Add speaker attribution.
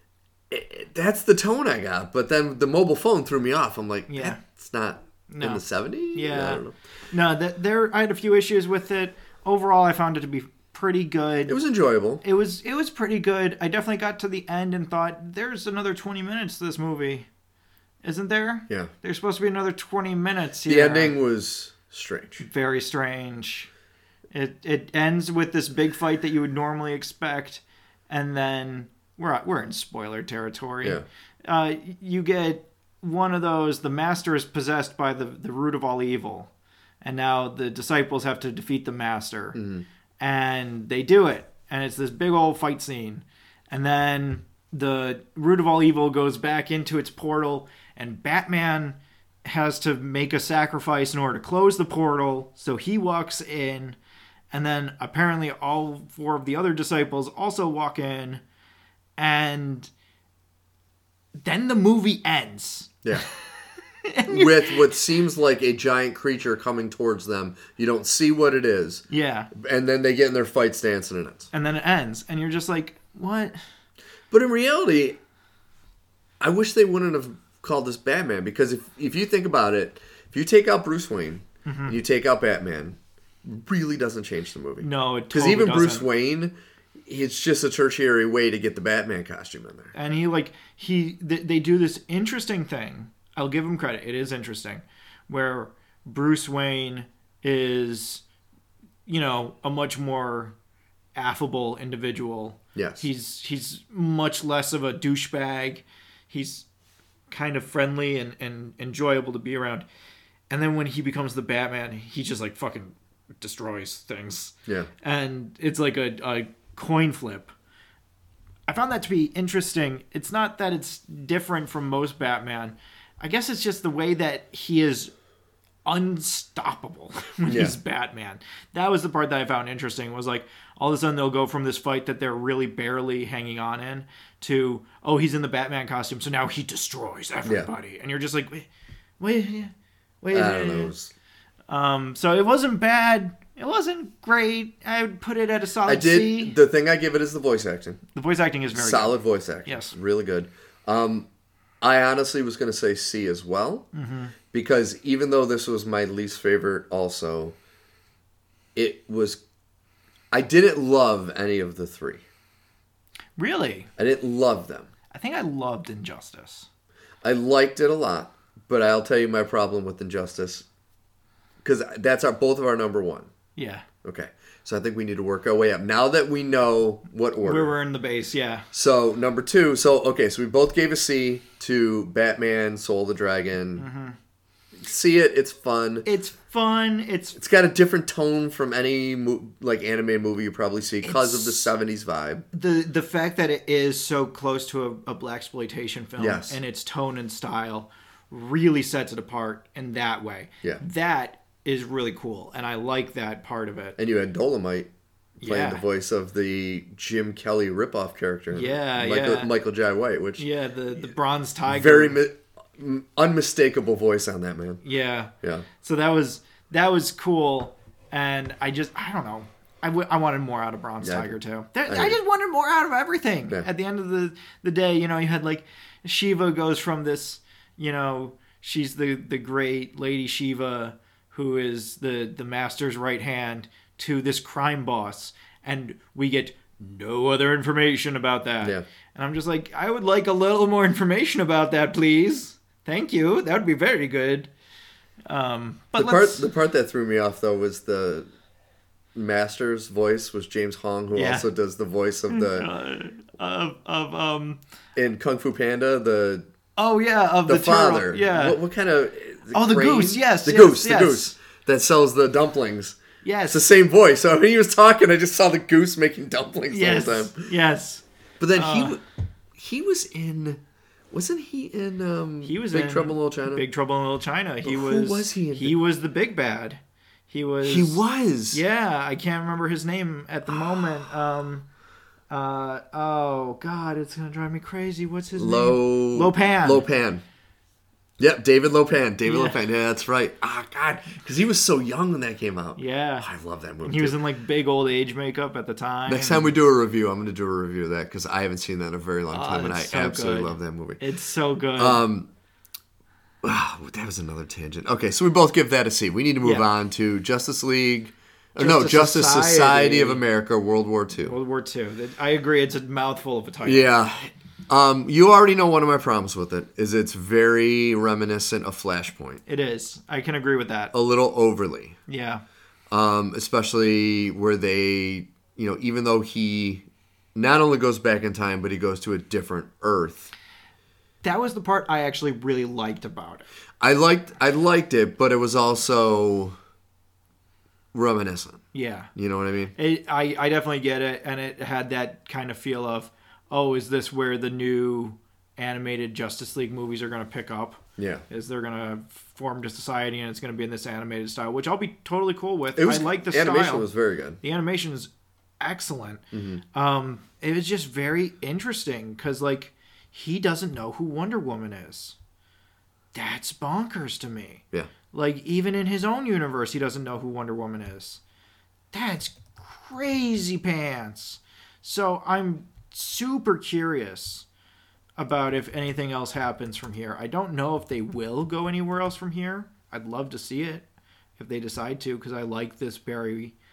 Speaker 1: That's the tone I got, but then the mobile phone threw me off. I'm like,
Speaker 2: Yeah.
Speaker 1: yeah, it's not in
Speaker 2: No.
Speaker 1: the seventies.
Speaker 2: Yeah.
Speaker 1: I don't know.
Speaker 2: No, that there I had a few issues with it. Overall, I found it to be pretty good.
Speaker 1: it was enjoyable.
Speaker 2: It was it was pretty good. I definitely got to the end and thought there's another 20 minutes to this movie. Isn't there?
Speaker 1: Yeah,
Speaker 2: There's supposed to be another 20 minutes
Speaker 1: the
Speaker 2: here.
Speaker 1: ending was strange.
Speaker 2: very strange. It it ends with this big fight that you would normally expect and then we're we're in spoiler territory.
Speaker 1: Yeah.
Speaker 2: Uh you get one of those the master is possessed by the the root of all evil and now the disciples have to defeat the master and they do it and it's this big old fight scene and then the root of all evil goes back into its portal and batman has to make a sacrifice in order to close the portal so he walks in and then apparently all four of the other disciples also walk in and then the movie ends
Speaker 1: Yeah. with what seems like a giant creature coming towards them. You don't see what it is.
Speaker 2: yeah
Speaker 1: And then they get in their fight stance and it ends.
Speaker 2: and then it ends and you're just like what
Speaker 1: But in reality, I wish they wouldn't have called this Batman because if if you think about it, if you take out Bruce Wayne,
Speaker 2: Mm-hmm.
Speaker 1: and you take out Batman, really doesn't change the movie.
Speaker 2: no it
Speaker 1: because
Speaker 2: totally
Speaker 1: even Bruce
Speaker 2: doesn't.
Speaker 1: Wayne, it's just a tertiary way to get the Batman costume in there.
Speaker 2: and he like he th- they do this interesting thing i'll give him credit it is interesting where bruce wayne is you know a much more affable individual
Speaker 1: Yes.
Speaker 2: he's he's much less of a douchebag he's kind of friendly and, and enjoyable to be around and then when he becomes the batman he just like fucking destroys things
Speaker 1: Yeah.
Speaker 2: and it's like a, a coin flip. I found that to be interesting. It's not that it's different from most Batman. I guess it's just the way that he is unstoppable when
Speaker 1: Yeah.
Speaker 2: he's Batman. That was the part that I found interesting was like all of a sudden they'll go from this fight that they're really barely hanging on in to oh he's in the Batman costume so now he destroys everybody and you're just like wait wait wait
Speaker 1: I don't know. it was-
Speaker 2: um, so it wasn't bad. It wasn't great. I would put it at a solid
Speaker 1: I
Speaker 2: C.
Speaker 1: did the thing I give it is the voice acting.
Speaker 2: The voice acting is very
Speaker 1: Solid voice acting.
Speaker 2: Yes.
Speaker 1: Really good. Um, I honestly was going to say C as well
Speaker 2: Mm-hmm.
Speaker 1: because even though this was my least favorite, also, it was. I didn't love any of the three.
Speaker 2: good. Really,
Speaker 1: I didn't love them.
Speaker 2: I think I loved Injustice.
Speaker 1: I liked it a lot, but I'll tell you my problem with Injustice because that's our both of our number one.
Speaker 2: Yeah,
Speaker 1: Okay, so I think we need to work our way up now that we know what order.
Speaker 2: we were in the base. Yeah,
Speaker 1: So number two. So okay. So we both gave a C to Batman, Soul of the
Speaker 2: Mm-hmm.
Speaker 1: Dragon. See it. It's fun.
Speaker 2: it's fun. It's
Speaker 1: It's got a different tone from any mo- like anime movie you probably see because of the '70s vibe.
Speaker 2: the the fact that it is so close to a, a black exploitation film
Speaker 1: Yes.
Speaker 2: and its tone and style really sets it apart in that way.
Speaker 1: Yeah.
Speaker 2: that is really cool, and I like that part of it.
Speaker 1: And you had Dolomite playing
Speaker 2: Yeah.
Speaker 1: the voice of the Jim Kelly ripoff character.
Speaker 2: Yeah,
Speaker 1: Michael,
Speaker 2: yeah.
Speaker 1: Michael Jai White, which
Speaker 2: Yeah, the the bronze tiger.
Speaker 1: very mi- m- unmistakable voice on that man.
Speaker 2: yeah.
Speaker 1: Yeah.
Speaker 2: So that was that was cool, and I just I don't know. I, w- I wanted more out of Bronze
Speaker 1: Yeah, I
Speaker 2: Tiger too. There, I,
Speaker 1: agree.
Speaker 2: just wanted more out of everything.
Speaker 1: Yeah.
Speaker 2: At the end of the the day, you know, you had like Shiva goes from this, you know, she's the the great lady Shiva who is the the master's right hand to this crime boss, and we get no other information about that.
Speaker 1: Yeah.
Speaker 2: And I'm just like, I would like a little more information about that, please. Thank you. That would be very good. Um, but
Speaker 1: The part
Speaker 2: let's,
Speaker 1: the part that threw me off though was the master's voice was James Hong, who
Speaker 2: Yeah.
Speaker 1: also does the voice of the.
Speaker 2: uh, of of um
Speaker 1: in Kung Fu Panda, the
Speaker 2: oh yeah of the,
Speaker 1: the, father.
Speaker 2: turtle. yeah
Speaker 1: What, what kind of?
Speaker 2: Oh, the
Speaker 1: crane?
Speaker 2: goose, yes,
Speaker 1: The
Speaker 2: yes,
Speaker 1: goose.
Speaker 2: yes.
Speaker 1: The goose that sells the dumplings.
Speaker 2: yes
Speaker 1: It's the same voice. So when he was talking, I just saw the goose making dumplings
Speaker 2: yes
Speaker 1: the whole time.
Speaker 2: yes
Speaker 1: But then he w- he was in. Wasn't he in? Um,
Speaker 2: he was
Speaker 1: Big
Speaker 2: in
Speaker 1: Trouble in Little China.
Speaker 2: Big Trouble in Little China he
Speaker 1: Who
Speaker 2: was
Speaker 1: was he in
Speaker 2: he was the big bad He was.
Speaker 1: He was.
Speaker 2: Yeah, I can't remember his name at the moment. Um, uh, oh God, it's gonna drive me crazy. What's his
Speaker 1: Low.
Speaker 2: name? Lopan.
Speaker 1: Lopan. Yep, David Lopan. David
Speaker 2: Yeah.
Speaker 1: Lopan. Yeah, that's right. Ah, God, because he was so young when that came out. Oh,
Speaker 2: Yeah,
Speaker 1: I love that movie.
Speaker 2: he
Speaker 1: dude.
Speaker 2: was in like big old age makeup at the time.
Speaker 1: Next time we do a review, I'm going to do a review of that because I haven't seen that in a very long time, and I
Speaker 2: it's Ah, so
Speaker 1: absolutely
Speaker 2: good.
Speaker 1: love that movie.
Speaker 2: it's so good.
Speaker 1: Uh, Ah, that was another tangent. Okay, so we both give that a C. We need to move
Speaker 2: Yeah.
Speaker 1: on to Justice League. or no,
Speaker 2: Justice
Speaker 1: Justice Society.
Speaker 2: Society
Speaker 1: of America, World War II.
Speaker 2: World War II. That- I agree. It's a mouthful of a title.
Speaker 1: Yeah. Um, you already know one of my problems with it is it's very reminiscent of Flashpoint,
Speaker 2: It is. I can agree with that.
Speaker 1: a little overly.
Speaker 2: Yeah.
Speaker 1: um, especially where they, you know, even though he not only goes back in time, but he goes to a different Earth.
Speaker 2: That was the part I actually really liked about it.
Speaker 1: I liked, I liked it, but it was also reminiscent.
Speaker 2: Yeah.
Speaker 1: You know what I mean?
Speaker 2: It, I, I definitely get it. And it had that kind of feel of, oh, is this where the new animated Justice League movies are going to pick up?
Speaker 1: Yeah.
Speaker 2: Is they're going to form a society and it's going to be in this animated style, which I'll be totally cool with.
Speaker 1: It was
Speaker 2: I like the
Speaker 1: animation
Speaker 2: style.
Speaker 1: was very good.
Speaker 2: the animation is excellent. Um, it was just very interesting because like he doesn't know who Wonder Woman is. That's bonkers to me.
Speaker 1: Yeah.
Speaker 2: Like even in his own universe, he doesn't know who Wonder Woman is. That's crazy pants. So I'm super curious about if anything else happens from here. I don't know if they will go anywhere else from here. I'd love to see it if they decide to because I like this Barry.